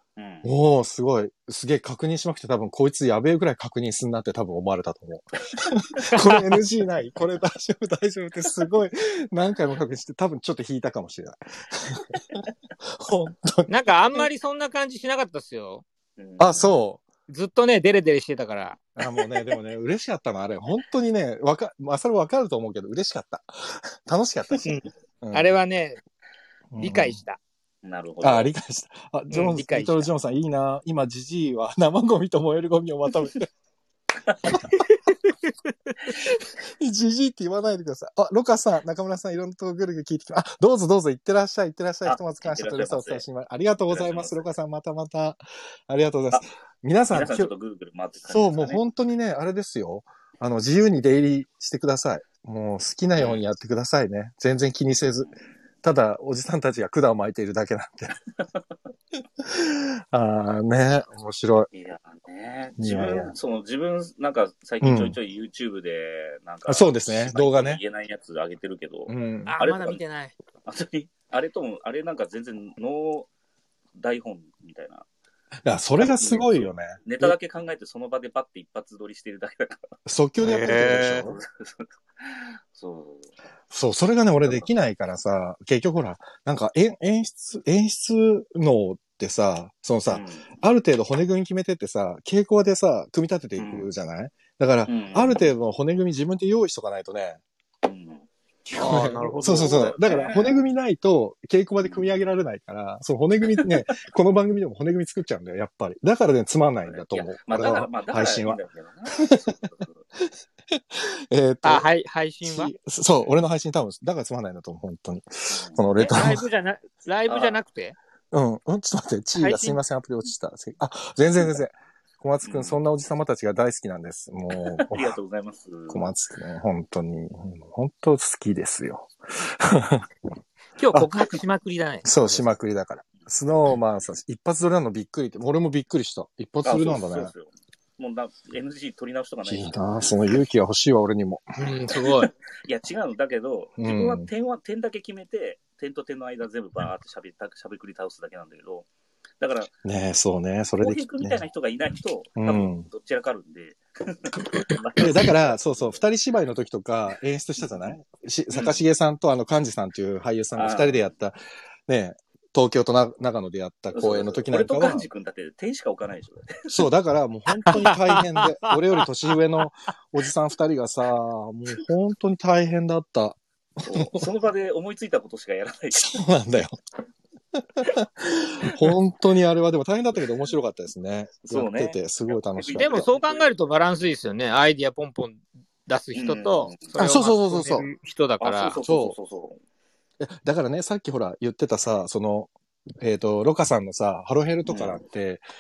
うんおおすごい。すげえ確認しまくって多分こいつやべえぐらい確認すんなって多分思われたと 思う。これ NG ないこれ大 丈夫大丈夫ってすごい何回も確認して多分ちょっと引いたかもしれない。ほんなんかあんまりそんな感じしなかったっすよ。うんあ、そずっとね、デレデレしてたから。う。あ、もうね、でもね、嬉しかったのあれ。本当にね、わか、まあ、それわかると思うけど嬉しかった。楽しかったし。うんあれ、はね、うん理解した。なるほど。あ、理解した。あ、ジョーンうんズ、理解リトル・ジョンさん、いいな。今、ジジイは生ゴミと燃えるゴミをまとめて。ジジイって言わないでください。あ、ロカさん、中村さん、いろんなとこぐるぐる聞いてきまあ、どうぞどうぞ、行ってらっしゃい、行ってらっしゃい。あひとまず感謝といって嬉らっしさをおしゃいませ伝えします。ありがとうございます、いロらっしゃいまカさん、またまた。ありがとうございます。皆さん、皆さんちょっ今日とぐるぐる回ってく感じそう、ですもうかね本当にね、あれですよ。あの、自由に出入りしてください。もう好きなようにやってくださいね。全然気にせず。ただ、おじさんたちが管を巻いているだけなんで。 ああ、ね、面白い。いやね、い自やいや分、その自分、なんか最近ちょいちょい YouTube で、なんか、あそうですね動画ね言えないやつ上げてるけど、うん。ああれまだ見てない。あとにあれとも、あれなんか全然ノー台本みたいな。いや、それがすごいよね。ネタだけ考えてその場でパッて一発撮りしてるだけだから。即興でやってるってことでしょ、 そう。そう、それがね、俺できないからさ、結局ほら、なんか演演出、演出能ってさ、そのさ、ある程度骨組み決めてってさ、傾向でさ、組み立てていくじゃない、だから、うんある程度の骨組み自分で用意しとかないとね。うん あーなるほどそうそうそう。だから骨組みないと稽古場で組み上げられないから、その骨組みね、この番組でも骨組み作っちゃうんだよ、やっぱり。だからね、つまんないんだと思いうや。まあ、俺だから、はまあ、だから配信は。いいんだけど なそうそうえーっとあ、はい、配信はしそう、俺の配信多分、だからつまんないんだと思う、本当に。そうこのレトロライブじゃな、ライブじゃなくてうん。うん、ちょっと待って、地位が配信すいません、アプリ落ちた。あ、全然全然。小松く、うんんそんなおじさまたちが大好きなんです。もう、ありがと うございます。小松くん、本当に、うん本当好きですよ。今日告白しまくりだね。そう、しまくりだから。スノーマンさん、一発撮りなのびっくりって、俺もびっくりした。一発撮りなんだあそうねで。すよもうな NG 取り直しとかないいいなその勇気が欲しいわ、俺にも。うん、すごい。いや、違うの。だけど、うん自分は点は、点だけ決めて、点と点の間全部バーってしゃべった、しゃべくり倒すだけなんだけど、だから、ねえ、そうね、それ浩で平き君みたいね。な人がいないと、多うん分、どっちらかある んで。でだから、そうそう、二人芝居の時とか演出したじゃないし、坂重さんとあの、幹事さんという俳優さんが二人でやった、ねえ、東京とな長野でやった公演の時なんか俺とは幹、事君だって点しか置かないでしょ。そう、だからもう本当に大変で、俺より年上のおじさん二人がさ、もう本当に大変だった。そうその場で思いついたことしかやらないし。そうなんだ よ。本当にあれはでも大変だったけど面白かったですね。そうねやっててすごい楽しかっでもそう考えるとバランスいいですよね。アイディアポンポン出す人と、うんれをあそうそうそうそうまとめる人だから。そうそうそうそうた。だからね、さっきほら言ってたさ、その、えっ、と、ロカさんのさ、ハロヘルとかなんて、